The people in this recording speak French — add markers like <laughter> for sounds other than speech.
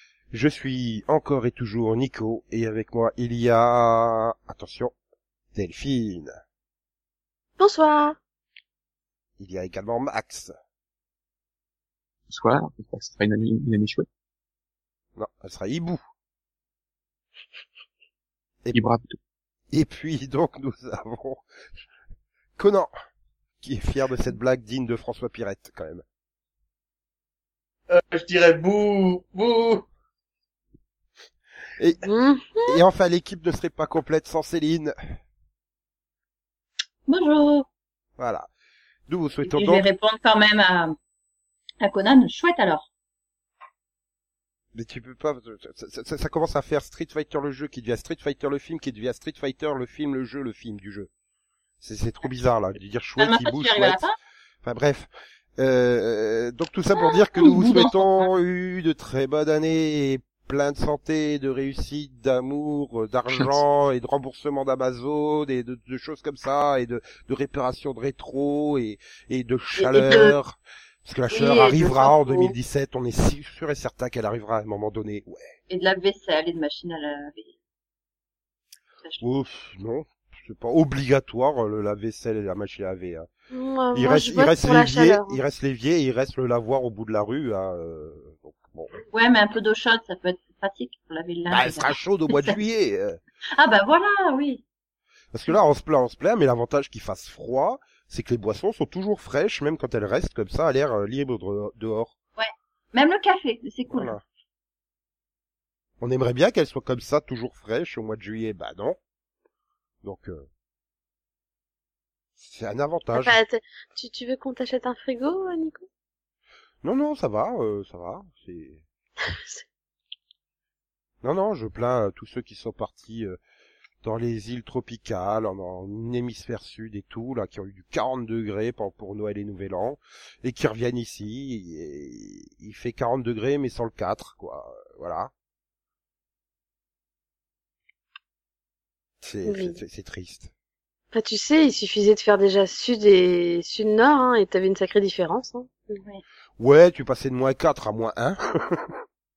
Je suis encore et toujours Nico et avec moi il y a... Attention, Delphine. Bonsoir. Il y a également Max. Bonsoir, j'espère que ce sera une année, une année chouette. Non, elle sera Hibou. Et, Ibra plutôt. Et puis donc nous avons Conan, qui est fier de cette blague digne de François Pirette quand même. Euh, je dirais bouh, bouh. Et, Mmh. et enfin l'équipe ne serait pas complète sans Céline. Bonjour. Voilà. Nous vous souhaitons je vais donc... répondre quand même à, à Conan. Chouette alors. Mais tu peux pas... Ça, ça- ça commence à faire Street Fighter le jeu qui devient Street Fighter le film qui devient Street Fighter le film le jeu le film du jeu. C'est trop bizarre là de dire chouette, à la chouette. fin Enfin bref. Euh, donc tout ça pour dire que nous vous <laughs> souhaitons eu de très bonnes années et plein de santé, de réussite, d'amour, euh, d'argent et de remboursement d'Amazon et de, de choses comme ça et de, de réparation de rétro et, et de chaleur. Parce que la chaleur arrivera en repos. 2017, on est sûr et certain qu'elle arrivera à un moment donné. Ouais. Et de la vaisselle et de machine à laver. Ouf, non, c'est pas obligatoire le lave-vaisselle et la machine à laver. hein. Moi, Il moi, reste, il l'évier, chaleur. il reste l'évier et il reste le lavoir au bout de la rue. Hein, euh, donc, bon. Ouais, mais un peu d'eau chaude, ça peut être pratique pour laver le linge. Bah, elle sera chaude au mois de <laughs> juillet. euh. Ah bah voilà, oui. Parce que là, on se plaint, on se plaint, mais l'avantage qu'il fasse froid, c'est que les boissons sont toujours fraîches, même quand elles restent comme ça à l'air euh, libre de- dehors. Même le café, c'est cool. Voilà. On aimerait bien qu'elles soient comme ça, toujours fraîches au mois de juillet. Bah non. Donc, euh, c'est un avantage. Enfin, tu, tu veux qu'on t'achète un frigo, euh, Nico? Non, non, ça va, euh, ça va. C'est. <laughs> Non, non, je plains tous ceux qui sont partis euh, dans les îles tropicales, en, en hémisphère sud et tout, là, qui ont eu du 40 degrés pour, pour Noël et Nouvel An, et qui reviennent ici, et il fait 40 degrés, mais sans le 4, quoi. euh, Voilà. C'est Oui. triste. Enfin, tu sais, il suffisait de faire déjà sud et sud-nord, hein, et t'avais une sacrée différence. Hein. Ouais, tu passais de moins 4 à moins 1. <laughs>